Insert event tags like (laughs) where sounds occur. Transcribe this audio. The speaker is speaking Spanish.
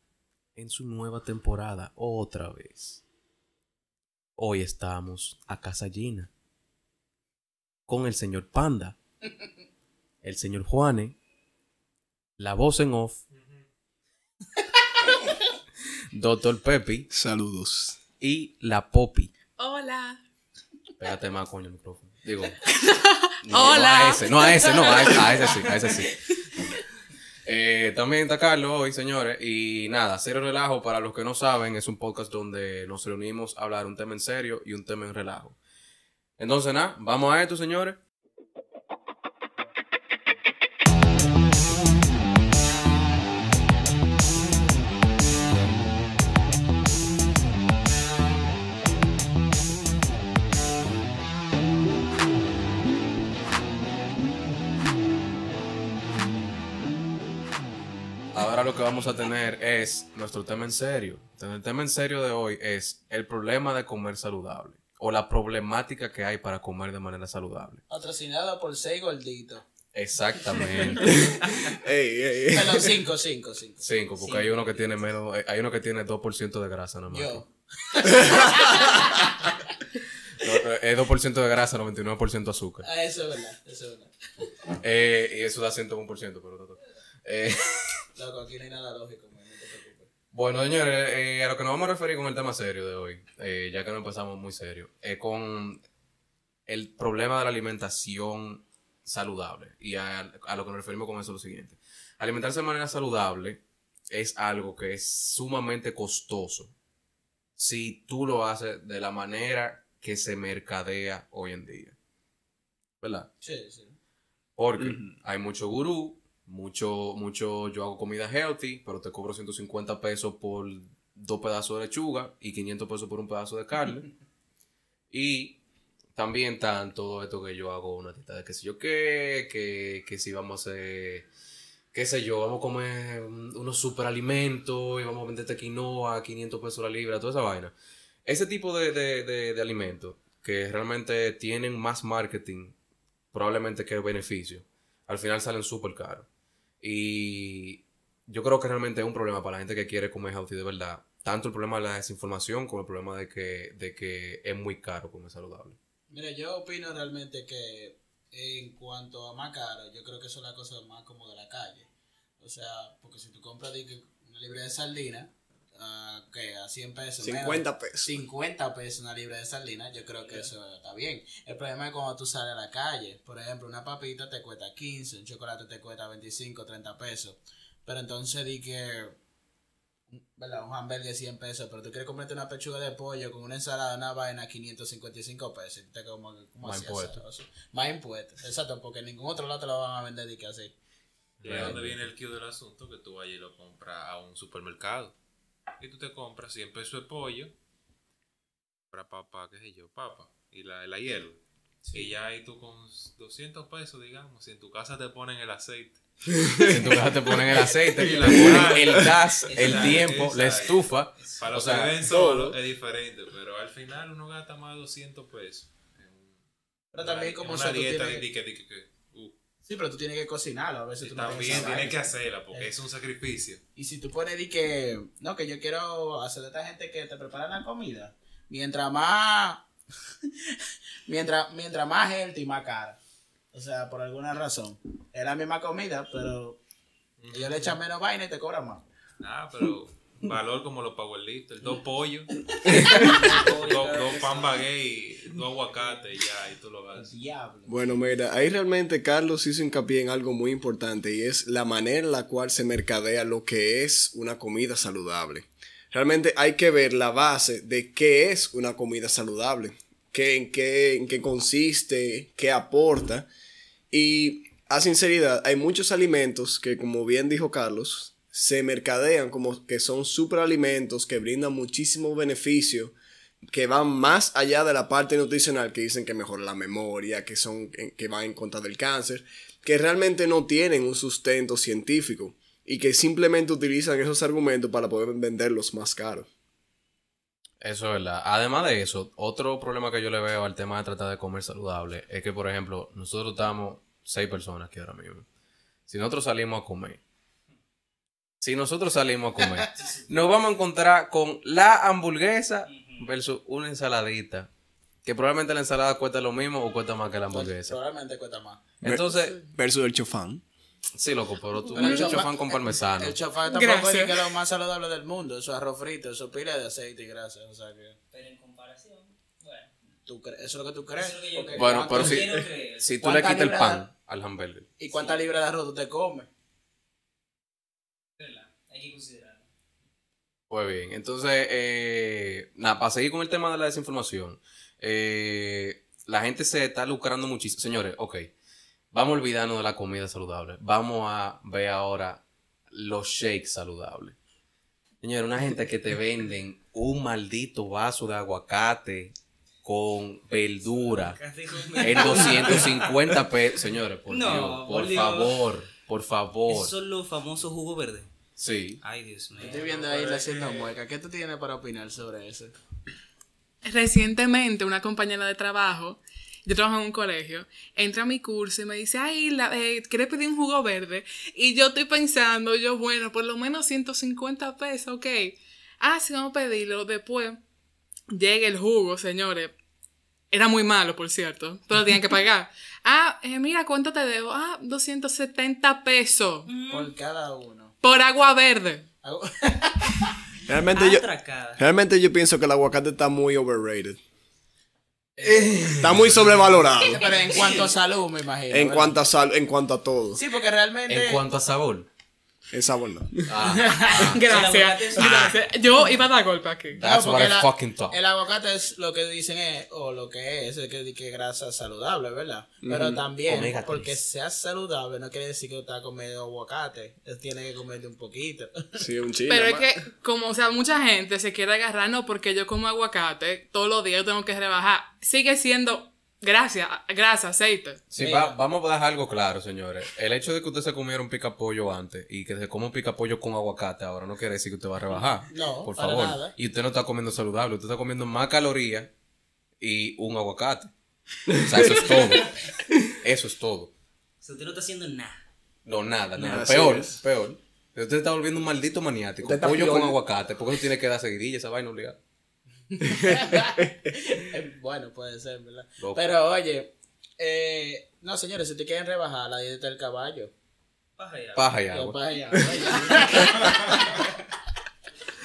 en su nueva temporada otra vez. Hoy estamos a casa llena con el señor Panda, el señor Juane, la voz en off, (laughs) Doctor Pepi Saludos. y la Poppy. Hola. Pégate más, coño, el micrófono. Digo, no, no Hola. a ese, no a ese, no, a ese, a ese sí, a ese sí. Eh, también está Carlos hoy, señores. Y nada, Cero Relajo, para los que no saben, es un podcast donde nos reunimos a hablar un tema en serio y un tema en relajo. Entonces, nada, vamos a esto, señores. Ahora lo que vamos a tener es nuestro tema en serio. Entonces, el tema en serio de hoy es el problema de comer saludable o la problemática que hay para comer de manera saludable. Patrocinado por 6 gorditos. Exactamente. Ey, ey, ey. Perdón, 5, 5, 5. Cinco, porque hay uno que tiene menos, eh, hay uno que tiene 2% de grasa nada más. Yo. No, no, es 2% de grasa, 99% azúcar. Ah, eso es verdad, eso es verdad. Eh, y eso da 101%, pero no, no. Eh, Loco, aquí no hay nada lógico, man, no te preocupes. bueno, señores, eh, a lo que nos vamos a referir con el tema serio de hoy, eh, ya que no empezamos muy serio, es con el problema de la alimentación saludable. Y a, a lo que nos referimos con eso es lo siguiente. Alimentarse de manera saludable es algo que es sumamente costoso si tú lo haces de la manera que se mercadea hoy en día. ¿Verdad? Sí, sí. Porque hay mucho gurú, mucho, mucho yo hago comida healthy, pero te cobro 150 pesos por dos pedazos de lechuga y 500 pesos por un pedazo de carne. y también están todo esto que yo hago una tita de qué sé yo qué, que, que si vamos a hacer, qué sé yo, vamos a comer un- unos superalimentos y vamos a venderte quinoa, 500 pesos la libra, toda esa vaina. Ese tipo de, de, de- de alimentos que realmente tienen más marketing probablemente que beneficio. Al final salen súper caros. Y yo creo que realmente es un problema para la gente que quiere comer healthy de verdad. Tanto el problema de la desinformación como el problema de que, de que es muy caro comer saludable. Mira, yo opino realmente que en cuanto a más caro, yo creo que eso es la cosa más como de la calle. O sea, porque si tú compras di que una libra de sardina, ah, que a 100 pesos. menos, 50 pesos. 50 pesos una libra de sardina, yo creo que eso está bien. El problema es cuando tú sales a la calle. Por ejemplo, una papita te cuesta 15, un chocolate te cuesta 25, 30 pesos. Pero entonces di que, ¿verdad? Un hamburger de 100 pesos, pero tú quieres comprarte una pechuga de pollo con una ensalada, una vaina, 555 pesos. Y tú te como, como Más así, impuestos. azaroso. Más impuestos, exacto, porque en ningún otro lado te lo van a vender di que así. Y ahí es Realmente. donde viene el quid del asunto, que tú vas y lo compras a un supermercado. Y tú te compras 100 pesos de pollo, para papa, qué sé yo, papa, y la, la hielo. Y ya ahí tú con 200 pesos, digamos, si en tu casa te ponen el aceite. (laughs) Si en tu casa te ponen el aceite, Y te la ponen moral. el gas, el Exacto, tiempo, la exacto. estufa. Para O los sea, que ven solo es diferente, pero al final uno gasta más de 200 pesos. en Pero una- también en como una sea, tú dieta tienes- de que, de que- que- uh, Sí, pero tú tienes que cocinarlo, a veces tú no tienes también esa tienes vaina. que hacerla porque Eh. es un sacrificio. Y si tú pones di que, no, que yo quiero hacer a esta gente que te prepara la comida, mientras más, (laughs) mientras, mientras más healthy, más cara. O sea, por alguna razón. Es la misma comida, pero ellos le echan menos vaina y te cobran más. Ah, pero valor como los powerlifters, dos (laughs) pollos, dos, dos pan bagué y dos aguacates y ya, y tú lo vas. Diablo. Bueno, mira, ahí realmente Carlos hizo hincapié en algo muy importante y es la manera en la cual se mercadea lo que es una comida saludable. Realmente hay que ver la base de qué es una comida saludable, qué, en, qué, en qué consiste, qué aporta. Y a sinceridad, hay muchos alimentos que, como bien dijo Carlos, se mercadean como que son superalimentos que brindan muchísimo beneficio que van más allá de la parte nutricional, que dicen que mejora la memoria, que, son, que van en contra del cáncer, que realmente no tienen un sustento científico y que simplemente utilizan esos argumentos para poder venderlos más caros. Eso es verdad. Además de eso, otro problema que yo le veo al tema de tratar de comer saludable es que, por ejemplo, nosotros estamos seis personas aquí ahora mismo. Si nosotros salimos a comer Si nosotros salimos a comer, nos vamos a encontrar con la hamburguesa versus una ensaladita. Que probablemente la ensalada cuesta lo mismo o cuesta más que la hamburguesa. Probablemente cuesta más. Entonces, Versus el chofán. sí, loco, pero tú Pero eres el chofán- chofán con parmesano. El chofán tampoco es Gracias. ni que es lo más saludable del mundo. Eso es arroz frito, eso es pila de aceite y grasa. O sea que. Pero en comparación, bueno. ¿tú cre- ¿Eso es lo que tú Eso crees? es lo que yo Porque creo. Bueno, pero ¿cuánto- si, Yo no creo. si tú le ¿Cuántas quitas el libras? pan al hamburger, ¿Y cuántas libras de arroz tú te comes? Hay que considerarlo. Pues bien, entonces, eh, nada, para seguir con el tema de la desinformación, eh, la gente se está lucrando muchísimo. Señores, ok, vamos a olvidarnos de la comida saludable. Vamos a ver ahora los shakes saludables. Señores, una gente que te venden un maldito vaso de aguacate con verdura en 250 pesos. Señores, por No, Dios, por por Dios. favor, por favor. Esos son los famosos jugos verdes. Sí. Ay, Dios mío. Estoy viendo ahí la haciendo mueca. ¿Qué tú tienes para opinar sobre eso? Recientemente, una compañera de trabajo, yo trabajo en un colegio, entra a mi curso y me dice, ay, la, eh, ¿quieres pedir un jugo verde? Y yo estoy pensando, yo, bueno, por lo menos 150 pesos, ok. Ah, sí, vamos a pedirlo. Después llega el jugo, señores. Era muy malo, por cierto, pero tenían que pagar. Ah, eh, mira, ¿cuánto te debo? Ah, 270 pesos Por cada uno. por agua verde. Agu- Realmente yo, Atracada. realmente yo pienso que el aguacate está muy overrated. Eh. Está muy sobrevalorado. (laughs) (laughs) Pero en cuanto a salud, me imagino. En ¿verdad? cuanto a sal, en cuanto a todo. Sí, porque realmente. En cuanto a sabor. El sabor no. Ah. El Gracias. aguacate es- gracias. Yo iba a dar golpe aquí. No, That's what porque I la- fucking thought. El aguacate es lo que dicen es, o lo que es, es que, que grasa saludable, ¿verdad? Pero también, Omega porque tres. sea saludable, no quiere decir que estás comiendo aguacate. Es- Tienes que comerte un poquito. (laughs) Sí, un chile. Pero es ma- que, como, o sea, mucha gente se quiere agarrar, no, porque yo como aguacate, todos los días yo tengo que rebajar. Sigue siendo grasa, grasa, aceite. Sí, Mira. va- vamos a dejar algo claro, señores. El hecho de que usted se comiera un picapollo antes y que se coma un picapollo con aguacate ahora no quiere decir que usted va a rebajar. No, por para favor. nada. Y usted no está comiendo saludable, usted está comiendo más calorías y un aguacate. O sea, eso es todo. (laughs) Eso es todo. O sea, usted no está haciendo nada. No, nada, nada. Nada, peor, así es. peor. Usted está volviendo un maldito maniático. Usted está Pollo peor. con aguacate, porque eso tiene que dar seguidilla esa vaina obligada. Eh, bueno, puede ser, ¿verdad? Loco. Pero oye, eh, no señores, si te quieren rebajar la dieta del caballo, Paja y agua. Paja y lo agua. (laughs) vaya, vaya.